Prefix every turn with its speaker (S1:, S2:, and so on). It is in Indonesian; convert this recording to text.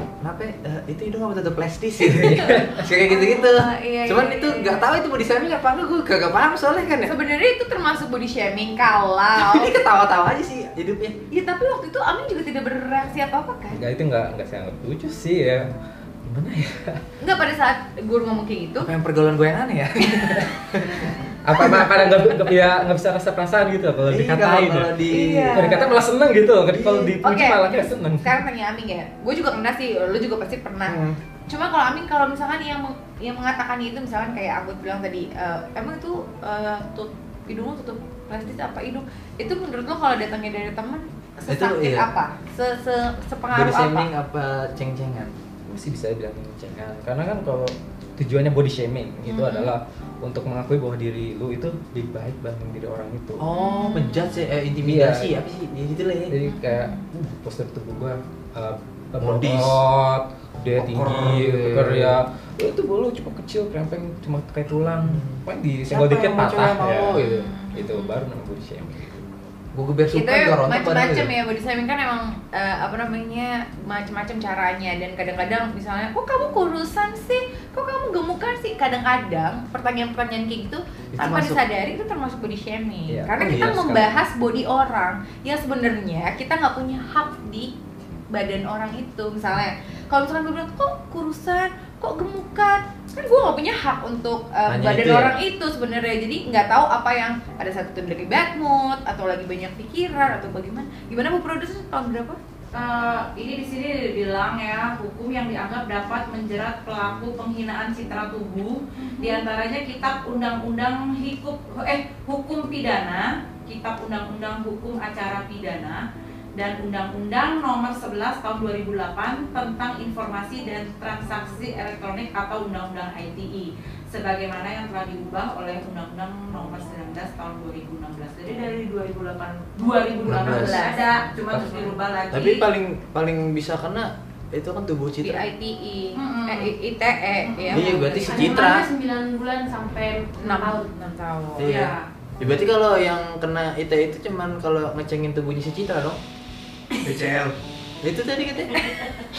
S1: kenapa ya? Eh, itu hidung apa tutup plastis gitu kayak gitu gitu
S2: Ah, iya,
S1: cuman
S2: iya,
S1: itu
S2: iya.
S1: gak tahu itu body shaming apa enggak gue gak, gak paham soalnya kan ya
S2: Sebenarnya itu termasuk body shaming kalau
S1: ini ketawa-tawa aja sih hidupnya
S2: Iya tapi waktu itu Amin juga tidak bereaksi apa-apa kan?
S3: Enggak itu enggak enggak saya anggap lucu sih ya. Gimana ya?
S2: Enggak pada saat gue ngomong kayak gitu
S1: apa yang pergaulan gue yang aneh ya
S3: Apa apa karena enggak enggak ya enggak bisa rasa perasaan gitu kalau
S1: Iya,
S3: dikatain. ya.
S1: kalau di
S2: Iya.
S3: Kalau dikatain malah seneng gitu. Kalau
S1: Iya.
S3: dipuji malah enggak seneng.
S2: sekarang tanya Amin ya Gue juga pernah sih, lo juga pasti pernah
S1: Hmm.
S2: Cuma kalau Amin kalau misalkan yang meng- yang mengatakan itu misalkan kayak aku bilang tadi "Eh, Emang itu eh, tut hidung lo tutup plastis apa hidung Itu menurut lo kalau datangnya dari temen sesakit
S1: iya.
S2: apa? Se -se
S1: body
S2: Sepengaruh apa?
S1: shaming apa ceng-cengan
S3: Gue sih bisa bilang cengan karena kan kalau tujuannya body shaming itu
S2: Mhm.
S3: adalah untuk mengakui bahwa diri lu itu lebih baik banding diri orang itu.
S1: oh
S2: Hmm.
S1: penjat sih eh, intimidasi
S3: Iya.
S1: apa sih ya gitu lah ya
S3: jadi kayak uh, postur tubuh gua uh,
S1: Modis. gitu.
S3: berotot, dia tinggi,
S1: Keker.
S3: keker ya "Eh, itu bolu cukup kecil, krempeng cuma kayak tulang paling disenggol
S1: Siapa
S3: dikit
S1: yang mau
S3: patah
S1: cewek mau
S3: ya
S1: gitu?
S3: itu baru namanya body shaming
S1: gue geber
S2: itu
S1: suka jorong
S2: macam-macam ya body shaming kan emang eh, apa namanya macam-macam caranya dan kadang-kadang misalnya kok kamu kurusan sih kok kamu gemukan sih kadang-kadang pertanyaan-pertanyaan kayak gitu
S1: Itu
S2: tanpa
S1: masuk.
S2: disadari itu termasuk body shaming
S3: Iya.
S2: karena
S1: Oh,
S2: kita
S1: iya
S2: membahas body orang yang sebenarnya kita nggak punya hak di badan orang itu misalnya kalau misalkan gue bilang kok kurusan kok gemukan kan gue nggak punya hak untuk eh,
S1: Nanya
S2: badan
S1: itu ya?
S2: orang itu sebenarnya jadi nggak tahu apa yang pada saat itu lagi bad mood atau lagi banyak pikiran atau bagaimana gimana bu produser tahun berapa
S4: Eh, ini di sini dibilang ya hukum yang dianggap dapat menjerat pelaku penghinaan citra tubuh diantaranya kitab undang-undang hukum eh hukum pidana kitab undang-undang hukum acara pidana dan undang-undang nomor 11 tahun 2008 tentang informasi dan transaksi elektronik atau undang-undang ITE sebagaimana yang telah diubah oleh undang-undang nomor 19 tahun 2016 jadi dari 2008 2018 sudah ada cuma terus dirubah lagi
S1: tapi paling paling bisa kena itu kan tubuh
S2: di
S1: citra
S2: ITE
S4: Mm-mm.
S2: eh, I- ITE ya
S1: Iya, berarti si
S2: sih
S1: Citra.
S5: Ancamannya 9 bulan sampai 6
S2: enam
S5: tahun.
S2: enam tahun
S1: Iya. Ya, berarti kalau yang kena itu itu cuman kalau ngecengin tubuhnya si Citra dong. BCL. Itu tadi katanya.